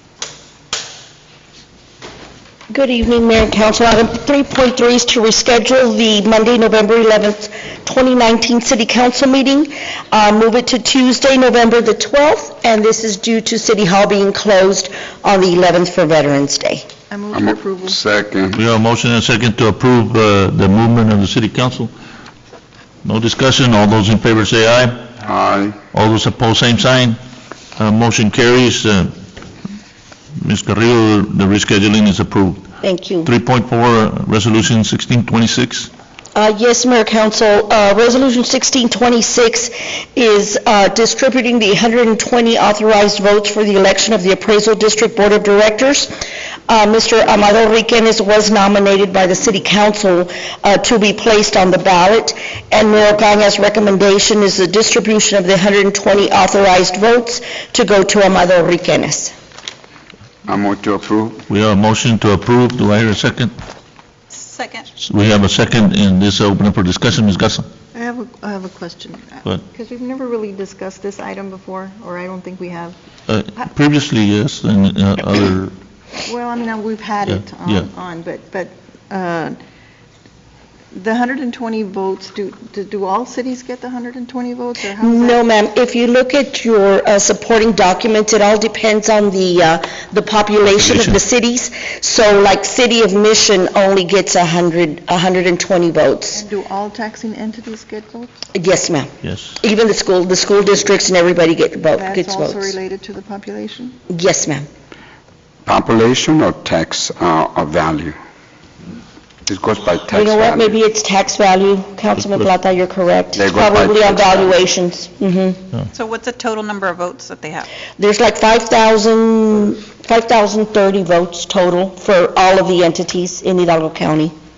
Good evening, Mayor and Council. Item 3.3 is to reschedule the Monday, November 11th, 2019 City Council meeting. Uh, Move it to Tuesday, November the 12th, and this is due to City Hall being closed on the 11th for Veterans Day. I move I'm for a- approval. Second. We have a motion and a second to approve uh, the movement of the city council. No discussion, all those in favor say aye. Aye. All those opposed, same sign. Uh, Motion carries. Uh, Ms. Carrillo, the rescheduling is approved. Thank you. 3.4, Resolution 1626. Uh, Yes, Mayor Council, uh, Resolution 1626 is uh, distributing the 120 authorized votes for the election of the Appraisal District Board of Directors. Uh, Mr. Amado Riquenes was nominated by the City Council uh, to be placed on the ballot, and Mayor Gana's recommendation is the distribution of the 120 authorized votes to go to Amado Riquenes. I move to approve. We have a motion to approve. Do I hear a second? Second. We have a second, and this open up for discussion, Ms. Garza. I have a, I have a question. Go ahead. Because we've never really discussed this item before, or I don't think we have. Uh, Previously, yes, and uh, other, Well, I mean, uh, we've had it Yeah, on, yeah. on, but, but uh, the 120 votes, do, do- do all cities get the 120 votes, or how's that? No, ma'am. If you look at your uh, supporting documents, it all depends on the, uh, the population of Population. the cities. So like City of Mission only gets 100, 120 votes. Do all taxing entities get votes? Yes, ma'am. yes. Even the school, the school districts and everybody get vote, That's gets also votes. related to the population? Yes, ma'am. Population or tax uh, or value? It goes by tax value. You know what? Maybe it's tax value. Councilman Plata, you're correct. They go by Probably on tax value. valuations. Mm-hmm. So what's the total number of votes that they have? There's like 5,000, 5,030 votes total for all of the entities in Hidalgo County.